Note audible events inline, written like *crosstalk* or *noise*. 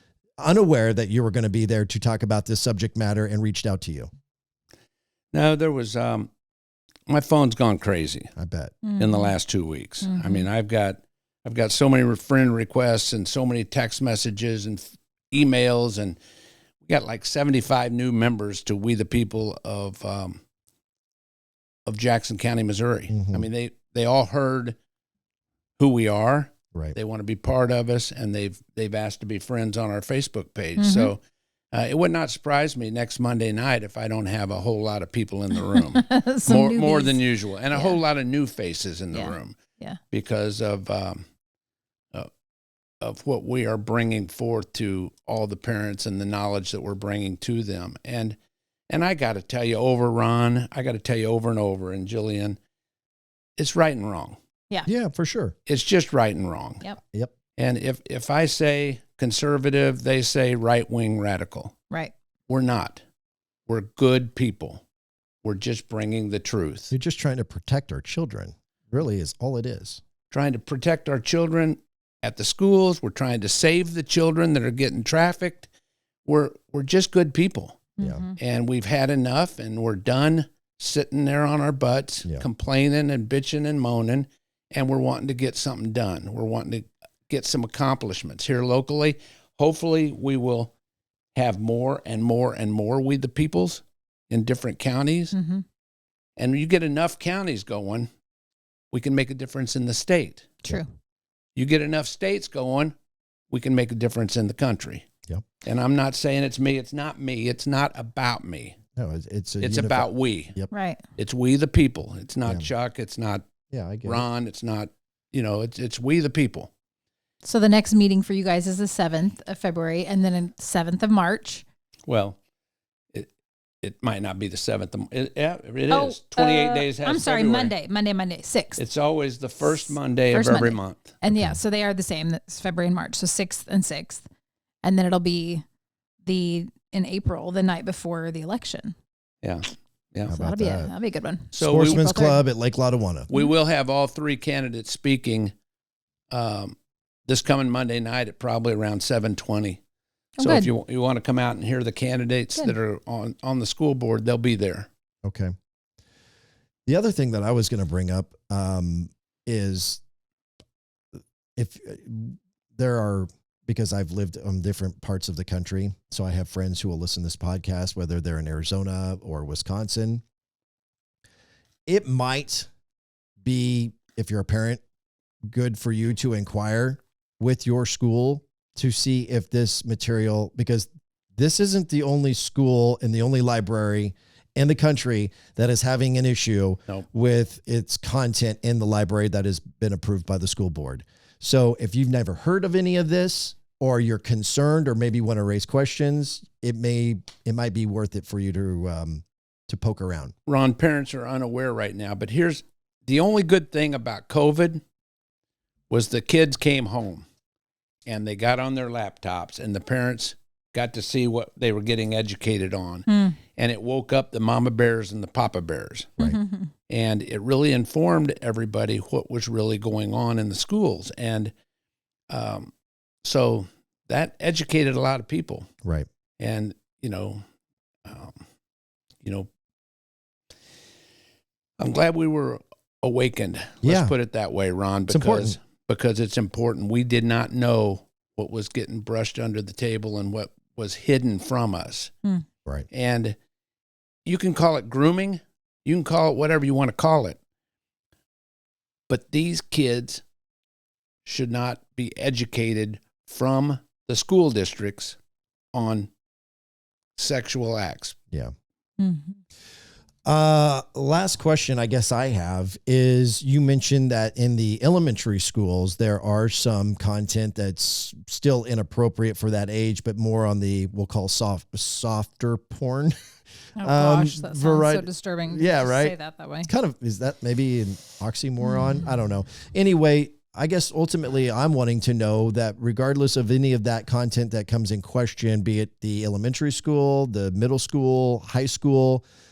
unaware that you were going to be there to talk about this subject matter and reached out to you? No, there was. Um, my phone's gone crazy I bet. in Mm-hmm. Hmm. the last two weeks. I mean, I've got I've got so many friend requests and so many text messages and f- emails, and we got like seventy five new members to We the People of um, of Jackson County, Missouri. Mhm. I mean, they they all heard who we are. Right. They want to be part of us, and they've they've asked to be friends on our Facebook page. Mm-hmm. So. Uh, it would not surprise me next Monday night if I don't have a whole lot of people in the room *laughs* Some more more newbies. than usual, and a Yeah. whole lot of new faces in the Yeah. room. Yeah. because of um, uh, of what we are bringing forth to all the parents and the knowledge that we're bringing to them. And and I got to tell you, over Ron, I got to tell you over and over, and Jillian, it's right and wrong. Yeah, for sure. It's just right and wrong. Yep. Yep. And if if I say conservative, they say right wing radical. Right. We're not. We're good people. We're just bringing the truth. They're just trying to protect our children. Really, is all it is. trying to protect our children at the schools. We're trying to save the children that are getting trafficked. We're we're just good people, Yeah. Mhm. and we've had enough, and we're done sitting there on our butts, Yeah. complaining and bitching and moaning, and we're wanting to get something done. We're wanting to get some accomplishments here locally. Hopefully, we will have more and more and more we the peoples in different counties Mhm. and you get enough counties going we can make a difference in the state True. you get enough states going, we can make a difference in the country. Yep. And I'm not saying it's me. It's not me. It's not about me. No, it's it's, a It's unifi- about we. Right. It's we the people. It's not Yeah. Chuck. It's not yeah. I get it. Ron. It's not you know. It's it's we the people. So the next meeting for you guys is the seventh of February, and then the seventh of March. Well, it it might not be the seventh. of- It, yeah, it is. Oh, 28 uh, days. Has I'm sorry, February. Monday, Monday, Monday, sixth. It's always the first Monday First of every Monday. month. And yeah, so they are the same. That's February and March. So sixth and sixth. And then it'll be the in April, the night before the election. Yeah. Yeah. How So that'll about be a that? that'll be a good one. So we, Sportsman's April third. Club at Lake Lotawana. We will have all three candidates speaking um, this coming Monday night at probably around seven twenty. Oh, so good. if you you want to come out and hear the candidates Good. that are on on the school board, they'll be there. Okay. The other thing that I was going to bring up um, is if uh, there are because I've lived on different parts of the country, so I have friends who will listen to this podcast, whether they're in Arizona or Wisconsin. It might be if you're a parent, good for you to inquire with your school to see if this material because this isn't the only school and the only library in the country that is having an issue Nope. with its content in the library that has been approved by the school board. So if you've never heard of any of this or you're concerned or maybe want to raise questions, it may it might be worth it for you to um to poke around. Ron, parents are unaware right now, but here's the only good thing about COVID was the kids came home and they got on their laptops and the parents got to see what they were getting educated on Hmm. and it woke up the mama bears and the papa bears. *laughs* Right. Mhm. and it really informed everybody what was really going on in the schools and um, so that educated a lot of people Right. and you know um, you know i'm glad we were awakened let's Yeah. put it that way ron It's because important. because it's important we did not know what was getting brushed under the table and what was hidden from us Right. and you can call it grooming, you can call it whatever you want to call it. But these kids should not be educated from the school districts on sexual acts. Yeah. Mhm. Uh last question I guess I have is you mentioned that in the elementary schools there are some content that's still inappropriate for that age but more on the we'll call soft softer porn. Oh Um, gosh, that sounds so variety- disturbing. Yeah, Just Say right. that that way. It's kind of is that maybe an oxymoron? I don't know. Anyway, I guess ultimately I'm wanting to know that regardless of any of that content that comes in question, be it the elementary school, the middle school, high school,